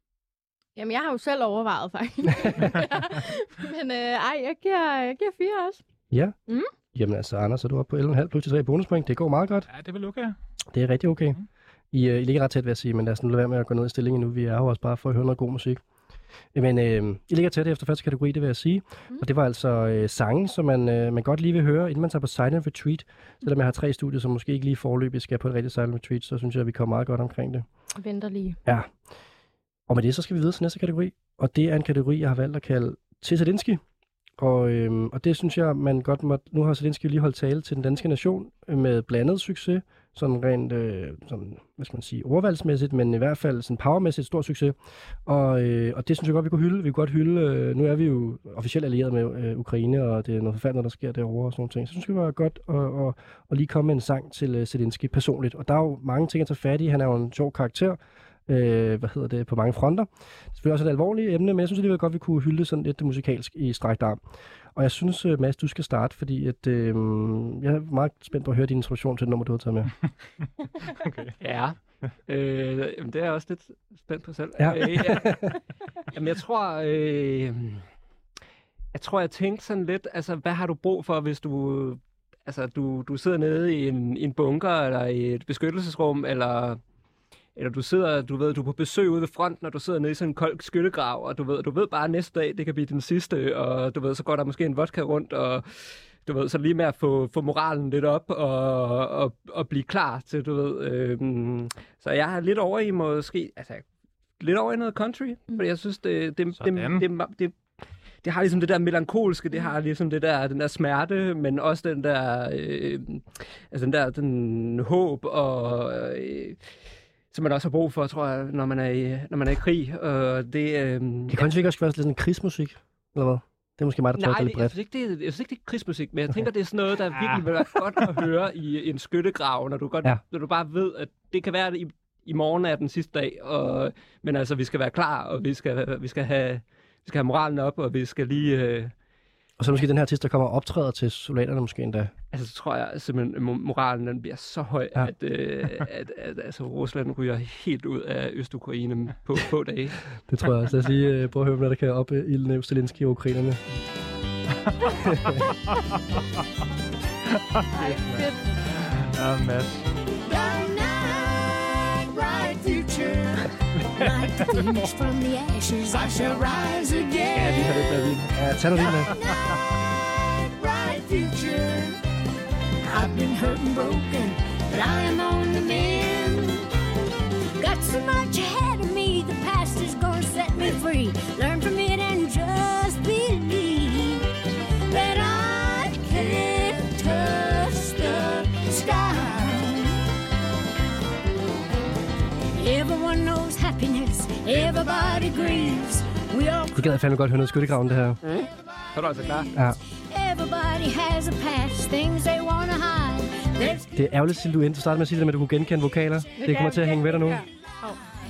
Jamen, jeg har jo selv overvejet, faktisk. Men øh, ej, jeg giver, jeg giver fire også. Ja. Mm. Jamen altså, Anders, er du oppe på 11,5 plus de 3 bonuspoint. Det går meget godt. Ja, det er vel okay. Det er rigtig okay. I, øh, I ligger ret tæt, vil jeg sige, men lad os nu lade være med at gå ned i stillingen nu. Vi er jo også bare for at høre noget god musik. Men øh, I ligger tæt efter første kategori, det vil jeg sige. Mm. Og det var altså øh, sange, som man, øh, man godt lige vil høre, inden man tager på Silent Retreat. Selvom jeg har tre studier, som måske ikke lige forløbig skal på et rigtigt Silent Retreat, så synes jeg, at vi kommer meget godt omkring det. Venter lige. Ja. Og med det, så skal vi videre til næste kategori. Og det er en kategori, jeg har valgt at kalde Zelensky. Og, øhm, og det synes jeg, man godt må... Nu har Zelensky lige holdt tale til den danske nation med blandet succes. Sådan rent, øh, sådan, hvad skal man sige, ordvalgsmæssigt, men i hvert fald sådan powermæssigt stor succes. Og, øh, og det synes jeg godt, vi kunne hylde. Vi kunne godt hylde... Øh, nu er vi jo officielt allieret med øh, Ukraine, og det er noget forfærdeligt, der sker derovre og sådan nogle ting. Så synes jeg, det var godt at, at, at lige komme med en sang til øh, Zelensky personligt. Og der er jo mange ting at tage fat i. Han er jo en sjov karakter øh, hvad hedder det, på mange fronter. Det er selvfølgelig også et alvorligt emne, men jeg synes alligevel godt, vi kunne hylde sådan lidt musikalsk i strækt arm. Og jeg synes, øh, Mads, du skal starte, fordi at, øh, jeg er meget spændt på at høre din introduktion til det nummer, du har taget med. Ja. øh, jamen, det er jeg også lidt spændt på selv. Ja. Øh, ja. Jamen, jeg tror... Øh, jeg tror, jeg tænkte sådan lidt, altså, hvad har du brug for, hvis du... Altså, du, du sidder nede i en, i en bunker, eller i et beskyttelsesrum, eller eller du sidder, du ved, du er på besøg ude ved fronten, og du sidder nede i sådan en kold skyttegrav, og du ved, du ved bare, at næste dag, det kan blive den sidste, og du ved, så går der måske en vodka rundt, og du ved, så lige med at få, få moralen lidt op, og, og, og blive klar til, du ved, øhm, så jeg er lidt over i måske, altså, lidt over i noget country, fordi jeg synes, det, det, det, det, det, det, det har ligesom det der melankolske, det har ligesom det der, den der smerte, men også den der, øh, altså den der, den håb og, øh, som man også har brug for, tror jeg, når man er i, når man er i krig. Og det, øh, Kan country ikke også være sådan lidt en krigsmusik, eller hvad? Det er måske mig, der tolker det, lidt jeg, bredt. synes ikke, det, er- jeg synes ikke, det er krigsmusik, men jeg tænker, det er sådan noget, der virkelig vil være godt at høre i en skyttegrav, når du, godt, Ja. ja. når du bare ved, at det kan være, at i, i morgen er den sidste dag, og, men altså, vi skal være klar, og vi skal, vi skal, have, vi skal have moralen op, og vi skal lige... Øh, Og så måske den her artist, der kommer og optræder til soldaterne måske endda. altså, så tror jeg simpelthen, at mo- moralen den bliver så høj, Ja. at, øh, at, at altså, Rusland ryger helt ud af Øst-Ukraine på få dage. Det tror jeg også. Lad os lige øh, prøve at høre, hvad der kan op i ilden Zelensky og ukrainerne. Ej, fedt. Ja, Mads. Like the phoenix from the ashes, I shall rise again. lige have lidt mere vin. Ja, tag noget vin med. Bright future. I've been hurt and broken, but I am on the mend. Got so much ahead of me, the past is gonna set me free. Learn from it everybody grieves. We all Det gad fandme godt høre noget skyttegraven, det her. Så er du altså klar. Ja. Everybody has a past, things they wanna hide. Det er ærgerligt, Silje, du endte. Du startede med at sige det med, at du kunne genkende vokaler. Det kommer til at hænge ved dig nu.